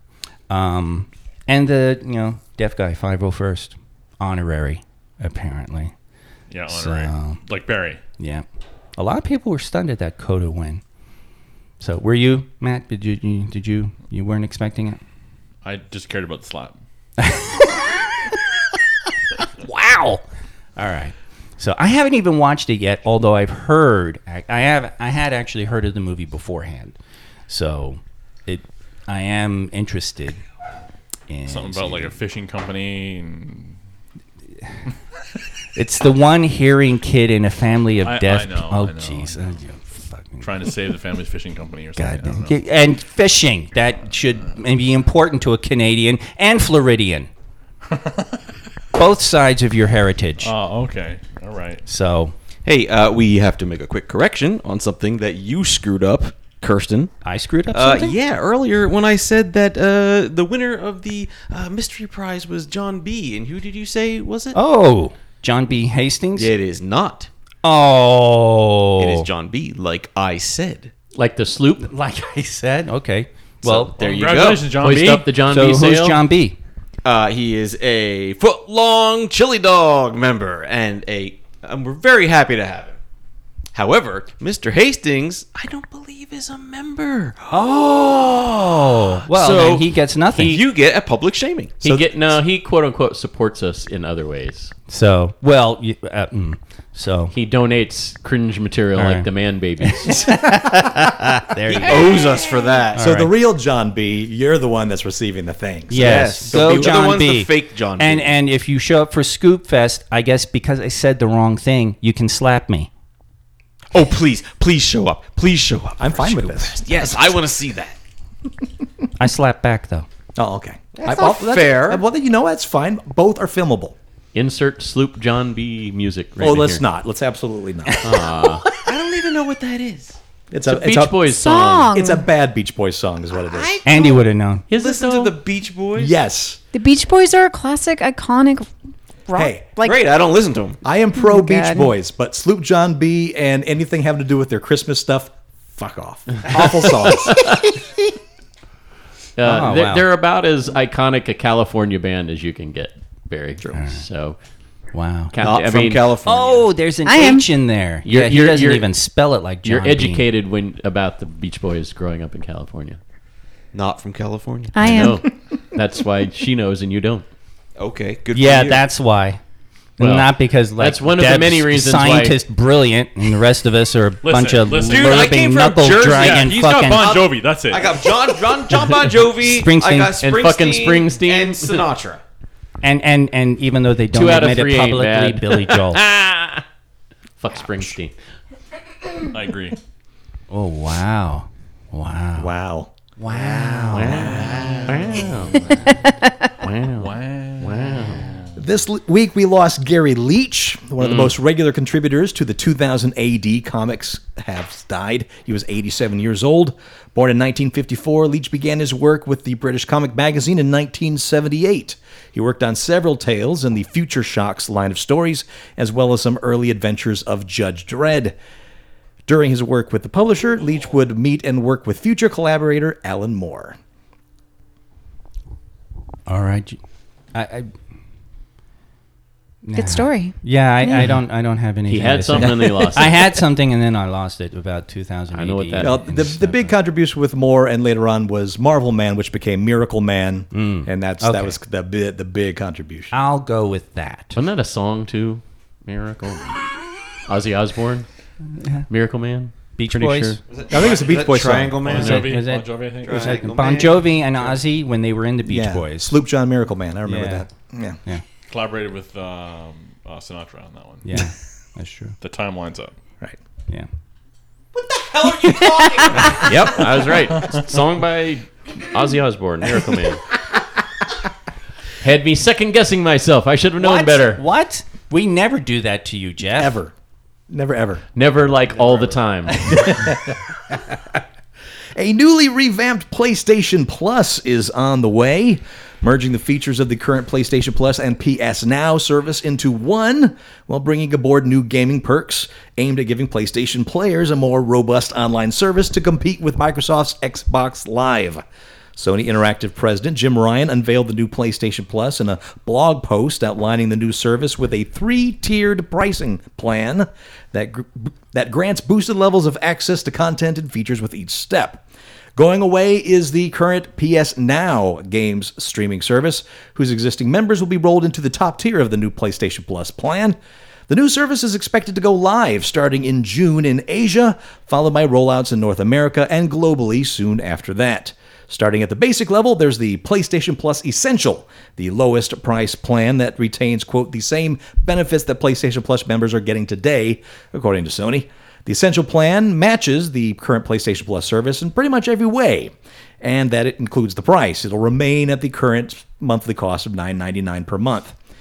um, and the you know deaf guy five oh first honorary apparently, Yeah, honorary. So- like Barry. yeah. A lot of people were stunned at that Coda win. So were you, Matt? Did you, you did you you weren't expecting it? I just cared about the slap. Wow. All right. So I haven't even watched it yet, although I've heard I, I have I had actually heard of the movie beforehand. So it I am interested in Something about like a fishing company. And It's the one hearing kid in a family of I- I deaf know, Oh I know, jeez. I Oh, you fucking trying to save the family's fishing company or something. I God don't know. damn. And fishing. That should be important to a Canadian and Floridian. Both sides of your heritage. Oh, okay. All right. so Hey, uh, we have to make a quick correction on something that you screwed up, Kirsten. I screwed up Uh, something? yeah, earlier when I said that uh, the winner of the uh, mystery prize was John B. And who did you say was it? Oh, John B. Hastings? It is not. Oh, It is John B. Like I said. Like the sloop. Like I said, okay. Well, there you go. Congratulations, John Hoist B. up the John so B. who's sail. John B? Uh, he is a foot long chili dog member and a and we're very happy to have him. However, Mr. Hastings, I don't believe is a member. Oh, well, So, then he gets nothing. You get a public shaming. He get no. He quote unquote supports us in other ways. so, well, you- uh, mm, so He donates cringe material All like right. the man babies. there you go. owes us for that. So the real John B, you're the one that's receiving the thing. So Yes, Yes. go Don't be- John the one's B. the fake John B. And and if you show up for Scoop Fest, I guess because I said the wrong thing, you can slap me. Oh, please, please show up. Please show up. I'm fine with this. Yes, I want to see that. I slap back though. Oh, okay. That's not fair. Well, then, you know what? It's fine. Both are filmable. Insert sloop John B. music. Right Oh, in let's here. not. Let's absolutely not. I don't even know what that is. It's a, Beach it's a, Boys song. Song. It's a bad Beach Boys song, is what it is. Andy Oh. would have known. Is Listen it to though? the Beach Boys. yes. The Beach Boys are a classic, iconic rock. Hey, like Great, I don't listen to them. I am pro Beach God. Boys, but Sloop John B and anything having to do with their Christmas stuff, fuck off. Awful songs. Uh, Oh, they're, wow. they're about as iconic a California band as you can get, Barry. So, Wow. Cal- Not I from mean, California. Oh, there's an I am. H in there. You're- yeah, he you're- doesn't you're- even spell it like John. You're B. educated when about the Beach Boys growing up in California. Not from California. I am. No, that's why she knows and you don't. Okay, good. Yeah, for you. that's why. Well, Not because like that's one of the Deb's many reasons why- scientist brilliant and the rest of us are a bunch of listen. Dude, I lurping came from knuckle Jersey. dragging he's got fucking. Bon Jovi. That's it. I got John John John Bon Jovi. I Springsteen. got And fucking Springsteen. and Sinatra. and and and even though they don't Two out of admit three it ain't publicly, bad. Billy Joel. Fuck Springsteen. I agree. oh wow, wow, wow. wow. This l- week we lost Gary Leach, one of the most regular contributors to the 2000 AD comics has died. He was 87 years old. Born in 1954, Leach began his work with the British comic magazine in 1978. He worked on several tales in the Future Shocks line of stories, as well as some early adventures of Judge Dredd. During his work with the publisher, Leach would meet and work with future collaborator Alan Moore. All right, G- I. I Good story. yeah, I, I don't. I don't have any. He had something and he lost. I it. had something and then I lost it about 2000. I know what AD. that- Well, the, the big contribution with Moore and later on was Marvel Man, which became Miracle Man, and that's Okay. that was the bi- the big contribution. I'll go with that. Wasn't that a song too? Miracle. Ozzy Osbourne. Miracle Man. Beach Pretty Boys. sure. I think it was a Beach Boys Triangle song. Man. Was Bon it- Jovi. Bon was it- Jovi, I think. It's like Bon Jovi and Ozzy when they were in the Beach yeah. Boys. Sloop John Miracle Man. I remember Yeah. that. Yeah. Collaborated with um, uh, Sinatra on that one. Yeah, that's true. The timeline's up. right. Yeah. Yep, I was right. Song by Ozzy Osbourne, Miracle Man. Had me second guessing myself. I should have known What? better. What? We never do that to you, Jeff. Ever, never ever. Never like all the time. A newly revamped PlayStation Plus is on the way, merging the features of the current PlayStation Plus and PS Now service into one while bringing aboard new gaming perks aimed at giving PlayStation players a more robust online service to compete with Microsoft's Xbox Live. Sony Interactive President Jim Ryan unveiled the new PlayStation Plus in a blog post outlining the new service with a three-tiered pricing plan that gr- that grants boosted levels of access to content and features with each step. Going away is the current PS Now games streaming service, whose existing members will be rolled into the top tier of the new PlayStation Plus plan. The new service is expected to go live starting in June in Asia, followed by rollouts in North America and globally soon after that. Starting at the basic level, there's the PlayStation Plus Essential, the lowest price plan that retains, quote, the same benefits that PlayStation Plus members are getting today, according to Sony. The Essential plan matches the current PlayStation Plus service in pretty much every way, and that it includes the price. It'll remain at the current monthly cost of $9.99 per month.